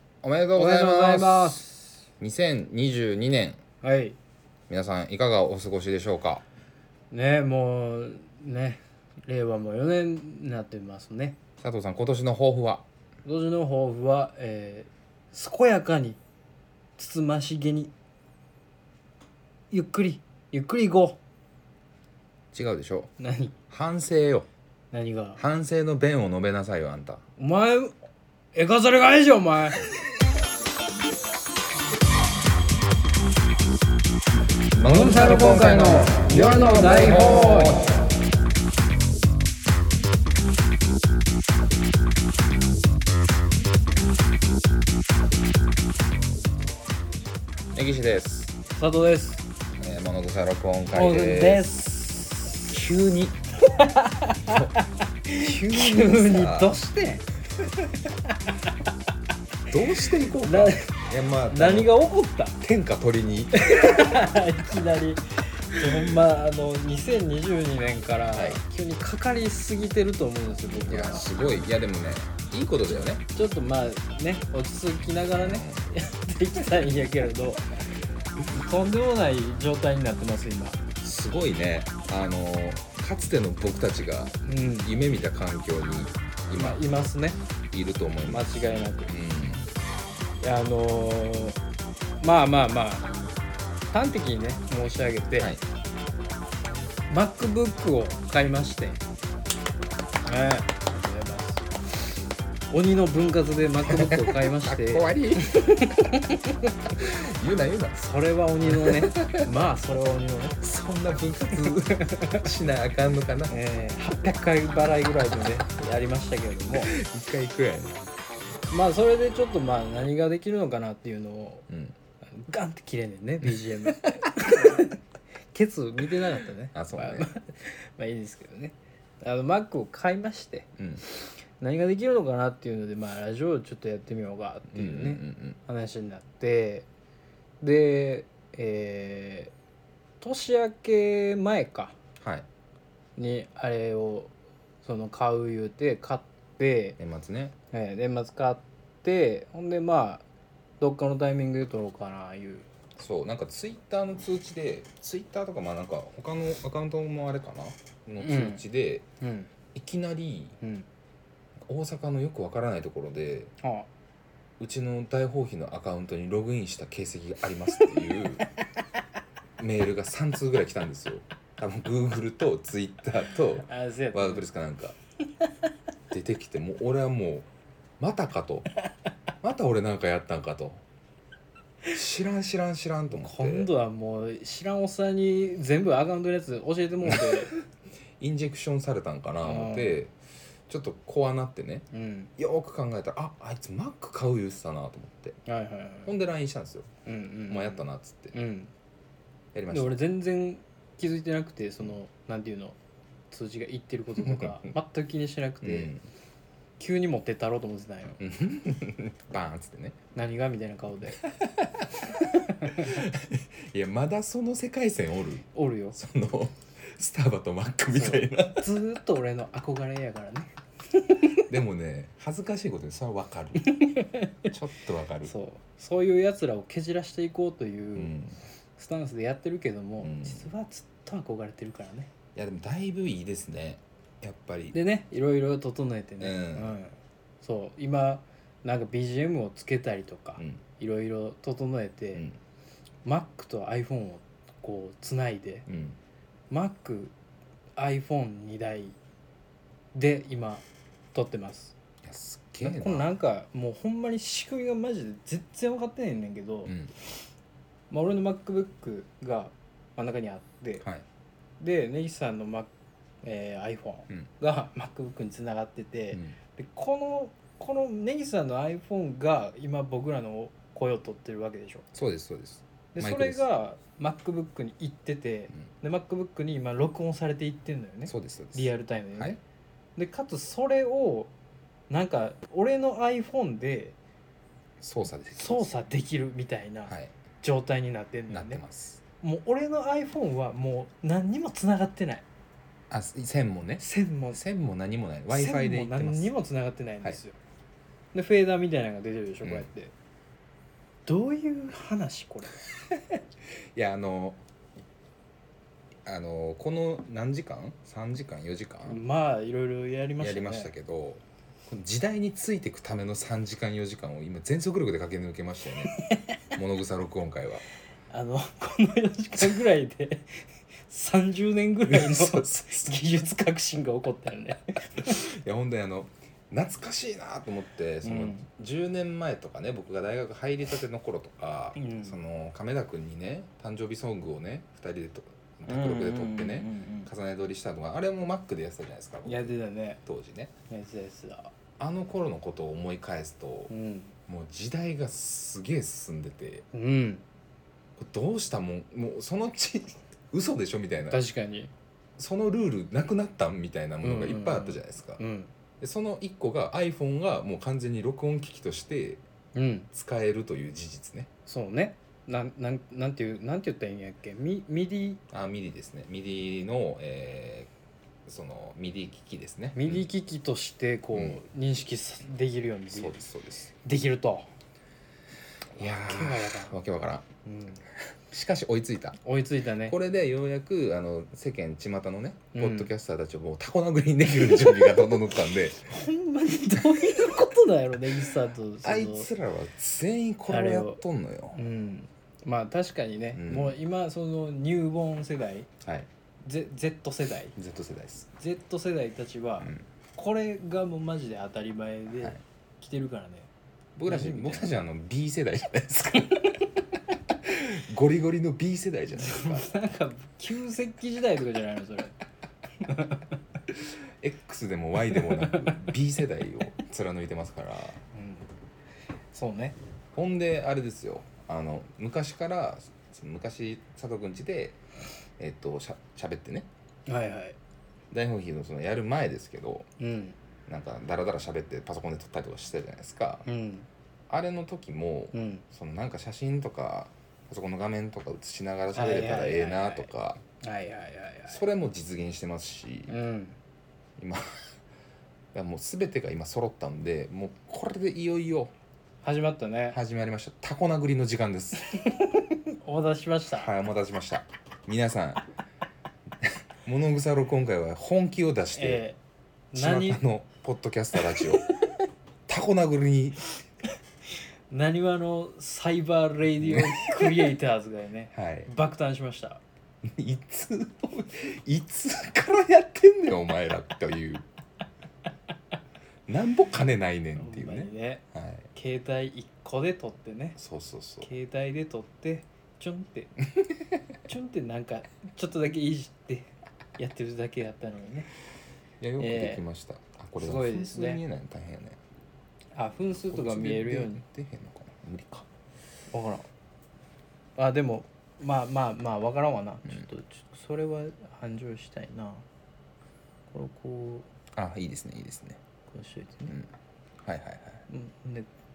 おめでとうございますおめでとうございます2022年はい皆さんいかがお過ごしでしょうかねもうね令和も4年になってますね佐藤さん今年の抱負は今年の抱負は、えー健やかにつつましげにゆっくりゆっくり行こ違うでしょうう何反省よ何が反省の弁を述べなさいよあんたお前えかされがええじゃんお前マグサル今回の夜の大放根岸です、佐藤ですえー、モノグサ録音大会津ですです急に 急に 急にさどうしてどうしていこうかないやまあ何が起こった天下取りにいきなりほんまあの2022年からはい急にかかりすぎてると思うんですよい僕やらすごいいやでもねいいことだよねちょっとまあね落ち着きながらねやっていきたいんやけれど とんでもない状態になってます今すごいねあのかつての僕たちがうん夢見た環境にまあ今いますねいると思い間ます、違いなくうん、いやあのーまあまあまあ端的にね申し上げて、はい、 MacBook を買いまして、ね、ありがとうございます鬼の分割で MacBook を買い ましてわり言うな言うなそれは鬼のねまあそれは鬼のね、そんな分割しなあかんのかなえー800回払いぐらいでねやりましたけれども一回いくやねまあそれでちょっとまあ何ができるのかなっていうのをうんガンって切れんねんね BGM ケツ見てなかったねあそうまあねまあまあいいですけどねあの Mac を買いましてうん何ができるのかなっていうのでまあラジオをちょっとやってみようかってういんうね、うんうん話になってでえー年明け前かはいにあれをその買う言うて買って、年末ねえー年末買ってほんでまあどっかのタイミングで撮ろうかないうそうなんかツイッターの通知でツイッターとかまあなんか他のアカウントもあれかなの通知で、うんいきなりうん大阪のよくわからないところであうちの大放棄のアカウントにログインした形跡がありますっていうメールが3通ぐらい来たんですよ多分 Google と Twitter とあそうやったワードプレスかなんか出てきてもう俺はもうまたかとまた俺なんかやったんかと知らん知らん知らんと思って今度はもう知らんおっさんに全部アカウントのやつ教えて もらって、インジェクションされたんかな思ってちょっと怖なってねうん、よーく考えたらああいつマック買う言ってたなと思ってはいはいはいほんで LINE したんですようん「お前やったな」っつってうん、うんやりまでした俺全然気づいてなくてそのなんていうの通知が言ってること とか全く気にしてなくて、うん急に持ってったろうと思ってたんよバーンっつってね何がみたいな顔でいやまだその世界線おるおるよその スタバとマックみたいなずーっと俺の憧れやからねでもね恥ずかしいことにそれは分か るちょっと分かるそうそういうやつらを蹴散らしていこうとういうんスタンスでやってるけども、うん実はずっと憧れてるからねいやでもだいぶいいですねやっぱりでねいろいろ整えてね、うんそう今なんか BGM をつけたりとか、うんいろいろ整えて、うん Mac と iPhone をこうつないでうん MaciPhone2 台で今撮ってますいやすっげえこのななんかもうほんまに仕組みがマジで全然分かってないんだけど、うんまあ、俺の MacBook が真ん中にあってはいで根岸さんの、Mac えーうん iPhone が MacBook につながってて、うんでこのこの根岸さんの iPhone が今僕らの声を取ってるわけでしょそうですそうですでマイそクでれすが MacBook に行っててで MacBook に今録音されていってるのようんねそうですそうですリアルタイムでね、はいでかつそれをなんか俺の iPhone で操作できます操作できるみたいなはい状態になってんだなよってね、ますもう俺の iPhone はもう何にもつながってないあ線もね線も線も何もない w i f i で行線もってま何すにもつながってないんですよ、でフェーダーみたいなのが出てるでしょうんこうやって、どういう話これいやあのあのこの何時間3時間4時間、まあいろいろやりましやたねりましたけどこの時代についていくための3時間4時間を今全速力で駆け抜けましたよね 物草録音会はあのこの4時間ぐらいで 30年ぐらい のそうそうそ技う術革新が起こったよねいや本当にあの懐かしいなと思ってその、うん10年前とかね僕が大学入りたての頃とか、うんその亀田君にね誕生日ソングをね2人でと卓録で撮ってね、重ね撮りしたのがあれも Mac でやってたじゃないですか僕やってたね当時ねやってたやつだあの頃のことを思い返すと、うんもう時代がすげえ進んでてうんこれどうしたもんもうそのうち 嘘でしょみたいな確かにそのルールなくなったんみたいなものがいっぱいあったじゃないですか、うんでその1個が iPhone がもう完全に録音機器としてうん使えるという事実ねそうねなんなんなんていうなんて言ったらいいんやっけミミディあミディですねミディの、えーそのミディ機器ですねミディ機器としてこう、うん認識さできるようにうんそうですそうですできると、いやけわからんーわけわからんうん、しかし追いついた追いついたねこれでようやくあの世間巷のねうポんッドキャスターたちをもうタコ殴りにできる準備がどんどん乗ったんでほんまにどういうことだやろねイーサーとそのあいつらは全員これをやっとんのようんまあ確かにね、うんもう今そのニューボーン世代はい Z, Z 世代 Z 世代です、 Z 世代たちはうんこれがもうマジで当たり前はでい来てるからね、僕ら馴染みみ僕たいたなちはあの B 世代じゃないですか ゴリゴリの B 世代じゃないですかなんか旧石器時代とかじゃないのそれ X でも Y でもなく B 世代を貫いてますからうんそうねほんであれですよあの昔からその昔佐藤くん家でえっとしゃ喋ってねはいはい大本営のそのやる前ですけどうんなんかダラダラ喋ってパソコンで撮ったりとかしてたじゃないですかうんあれの時もうんそのなんか写真とかパソコンの画面とか映しながら喋れたらええなとかはいはいはいはいそれも実現してますしうん今 だからもう全てが今揃ったんでもうこれでいよいよ始まったね、始まりましたタコ殴りの時間ですお待たせしました、はいお待たせしました皆さん物草録今回は本気を出して、えー何巷のポッドキャスターたちをタコ殴りに、なにわのサイバーレディオクリエイターズがねはい、爆誕しましたいついつからやってんねんお前らというなんぼ金ないねんっていうほんまねにねはい携帯1個で撮ってねそうそうそう携帯で撮ってちょんって ちょんってなんかちょっとだけいじってやってるだけやったのにねいやよくできました、あこれすごいですね普通に見えないの大変やねあ分数とか見えるように出へんのかな無理か分からんあでもまあまあまあ分からんわなちょっと、ちょっとそれは繁盛したいなこれをこうあいいですねいいですねこうしといてうね、んはいはいはいうん、で